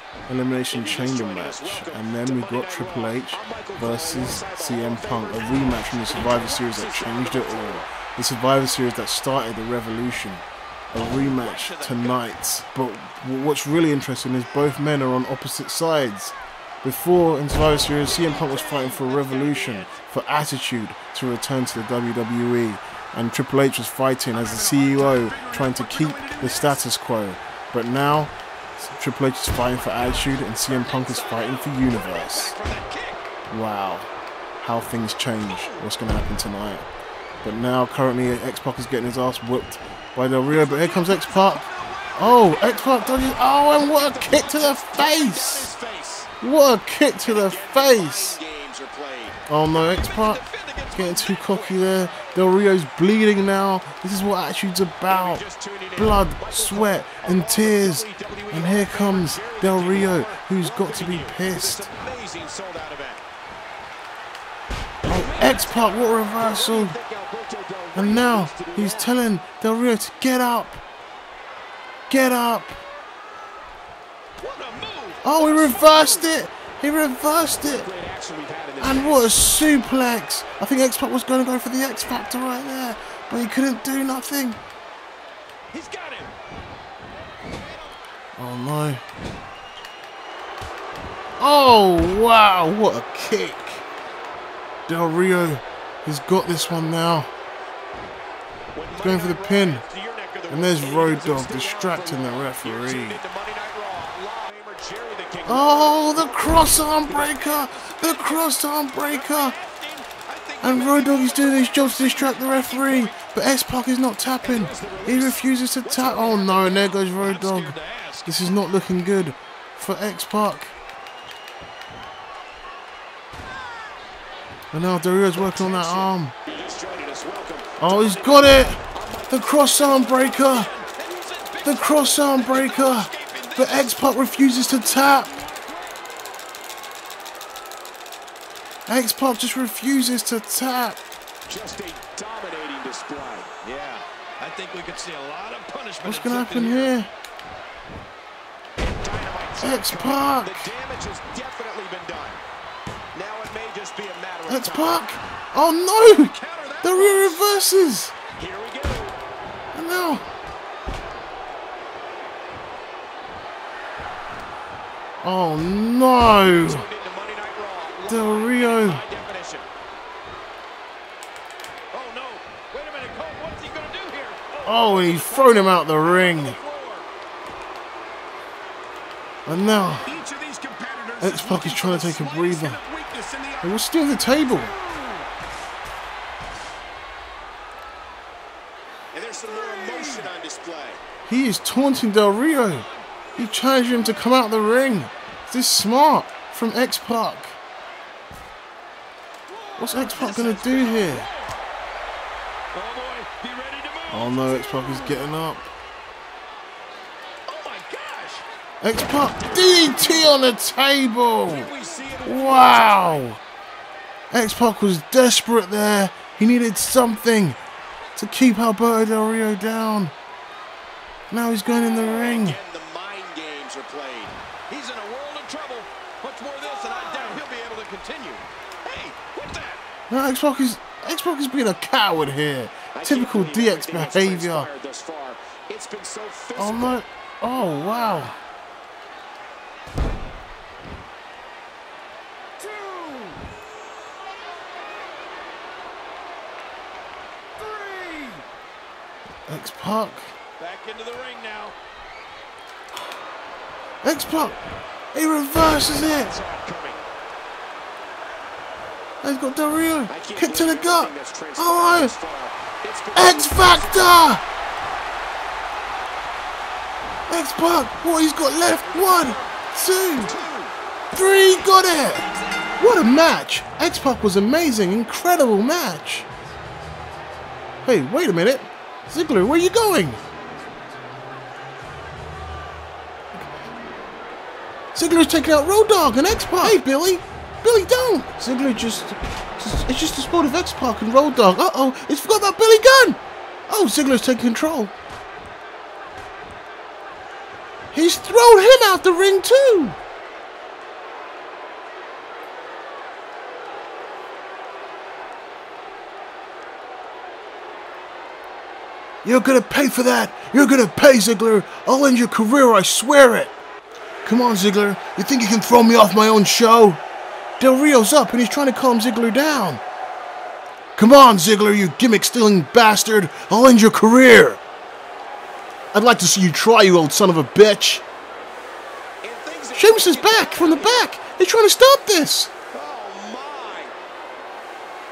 Elimination Chamber match. And then we got Triple H versus CM Punk. A rematch from the Survivor Series that changed it all. The Survivor Series that started the revolution. A rematch tonight. But what's really interesting is both men are on opposite sides. Before in Survivor Series, CM Punk was fighting for a revolution, for attitude to return to the WWE. And Triple H was fighting as the CEO, trying to keep the status quo. But now, Triple H is fighting for attitude and CM Punk is fighting for universe. Wow. How things change. What's going to happen tonight. But now, currently, X-Pac is getting his ass whipped by Del Rio. But here comes X-Pac. Oh, X-Pac dodges. Oh, and what a kick to the face. What a kick to the face. Oh no, X-Pac getting too cocky there. Del Rio's bleeding now. This is what Attitude's about. Blood, sweat, and tears. And here comes Del Rio, who's got to be pissed. Oh, X-Pac, what reversal. And now he's telling Del Rio to get up. Get up. Oh, he reversed it. He reversed it. And what a suplex. I think X-Pac was going to go for the X Factor right there. But he couldn't do nothing. He's got him. Oh no. Oh wow, what a kick. Del Rio has got this one now. He's going for the pin. And there's Road Dogg distracting the referee. Oh, the cross arm breaker! The cross arm breaker! And Road Dogg is doing his job to distract the referee, but X-Pac is not tapping. He refuses to tap. Oh no, and there goes Road Dogg. This is not looking good for X-Pac. And now Del Rio's working on that arm. Oh, he's got it! The cross arm breaker! The cross arm breaker! But X-Pac refuses to tap! X-Pac just refuses to tap! Just a dominating display. Yeah, I think we could see a lot of punishment. What's going to happen here? X-Pac! The damage has definitely been done. Now it may just be a matter of X-Pac! Oh no! The rear reverses! Here we go. And now... Oh no! Tuned into Monday Night Raw. Del Rio. Definition. Oh no! Wait a minute, Cole. What's he gonna do here? Oh, and he's thrown him out the ring. And now... Each of these competitors X-Pac is trying to take a breather. of weakness in the still the table? And there's some more emotion on display. He is taunting Del Rio. He challenged him to come out the ring. Is this smart from X-Pac? What's X-Pac going to do here? Oh no, X-Pac is getting up. X-Pac DDT on the table. Wow. X-Pac was desperate there. He needed something to keep Alberto Del Rio down. Now he's going in the ring. Again, the mind games are played. He's in a world of trouble. Much more of this, and I doubt he'll be able to continue. Hey, what's Now X-Pac is X-Pac is being a coward here. I Typical DX behavior. transpired Thus far. It's been so. Oh no! Oh wow! X-Pac, Back into the ring now. X-Pac, he reverses it. He's got Del Rio. Kick to the gut. everything that's transpired Oh thus no! far. It's been X Factor! X-Pac, what he's got left? One, two, three, got it! What a match! X-Pac was amazing, incredible match. Hey, wait a minute. Ziggler, where are you going? Ziggler's taking out Road Dogg and X-Pac. Hey, Billy. Billy, don't. Ziggler just... It's just a sport of X-Pac and Road Dogg. Uh-oh, it's forgot about Billy Gunn. Oh, Ziggler's taking control. He's thrown him out the ring too. You're gonna pay for that. You're gonna pay, Ziggler. I'll end your career, I swear it. Come on, Ziggler. You think you can throw me off my own show? Del Rio's up and he's trying to calm Ziggler down. Come on, Ziggler, you gimmick stealing bastard. I'll end your career. I'd like to see you try, you old son of a bitch. Sheamus is back from the back. They're trying to stop this.